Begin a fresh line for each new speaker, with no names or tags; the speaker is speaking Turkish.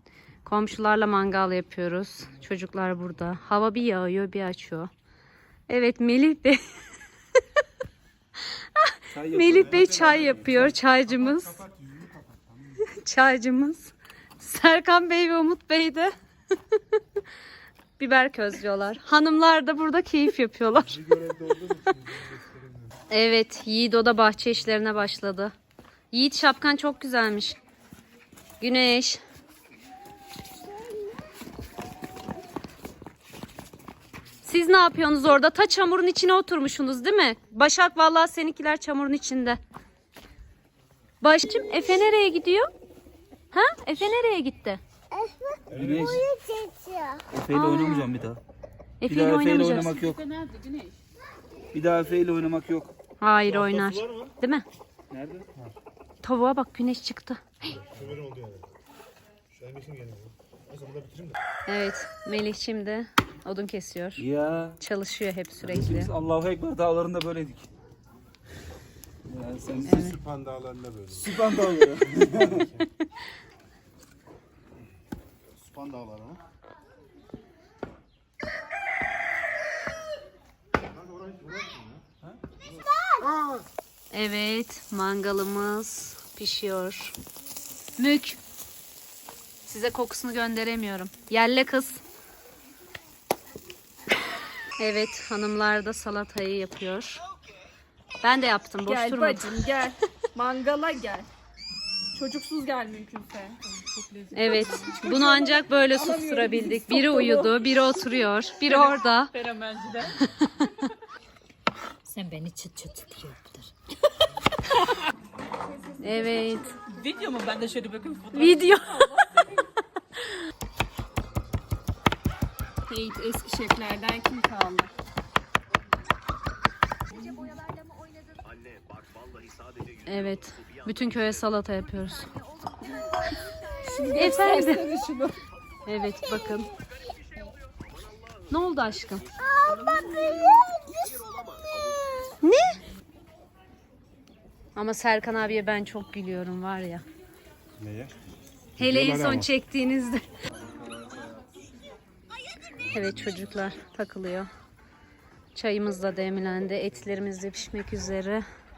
komşularla mangal yapıyoruz. Çocuklar burada. Hava bir yağıyor bir açıyor. Evet Melih Bey. Melih Bey çay yapıyor. Çaycımız. Çaycımız. Serkan Bey ve Umut Bey de biber közlüyorlar. Hanımlar da burada keyif yapıyorlar. Evet, Yiğit o da bahçe işlerine başladı. Yiğit şapkan çok güzelmiş. Güneş. Siz ne yapıyorsunuz orada? Ta çamurun içine oturmuşsunuz değil mi? Başak vallahi seninkiler çamurun içinde. Başım Efe nereye gidiyor? Ha? Efe nereye gitti?
Güneş. Efe ile oynamayacağım bir daha. Bir
Efe ile
daha Efe ile
oynamayacağız.
oynamak yok. Bir daha Efe ile oynamak yok.
Hayır oynar. Değil mi?
Nerede?
Tavuğa bak güneş çıktı. Evet Melih şimdi odun kesiyor.
Ya.
Çalışıyor hep sürekli.
Biz Allahu Ekber dağlarında böyleydik. Ya sen
Süphan dağlarında böyle.
Süphan dağları.
Süphan dağları mı?
Evet mangalımız pişiyor. Mük. Size kokusunu gönderemiyorum. Yelle kız. Evet hanımlar da salatayı yapıyor. Ben de yaptım boş
Gel
durmadım.
bacım gel. Mangala gel. Çocuksuz gel mümkünse.
Evet bunu ancak böyle susturabildik. Biri uyudu, biri oturuyor, biri orada.
Fenomencide.
Sen beni çıt çıt çıt yaptır.
Evet
Video mu? Ben de şöyle bakayım fotoğraf.
video.
Hey, eski şeflerden kim kaldı?
Evet bütün köye salata yapıyoruz. Efendim.
şunu.
Evet bakın. Ne oldu aşkım? Ne? Ama Serkan abiye ben çok gülüyorum var ya.
Neye?
Hele en son
ama.
çektiğinizde. Evet çocuklar takılıyor. Çayımız da demlendi. Etlerimiz de pişmek üzere.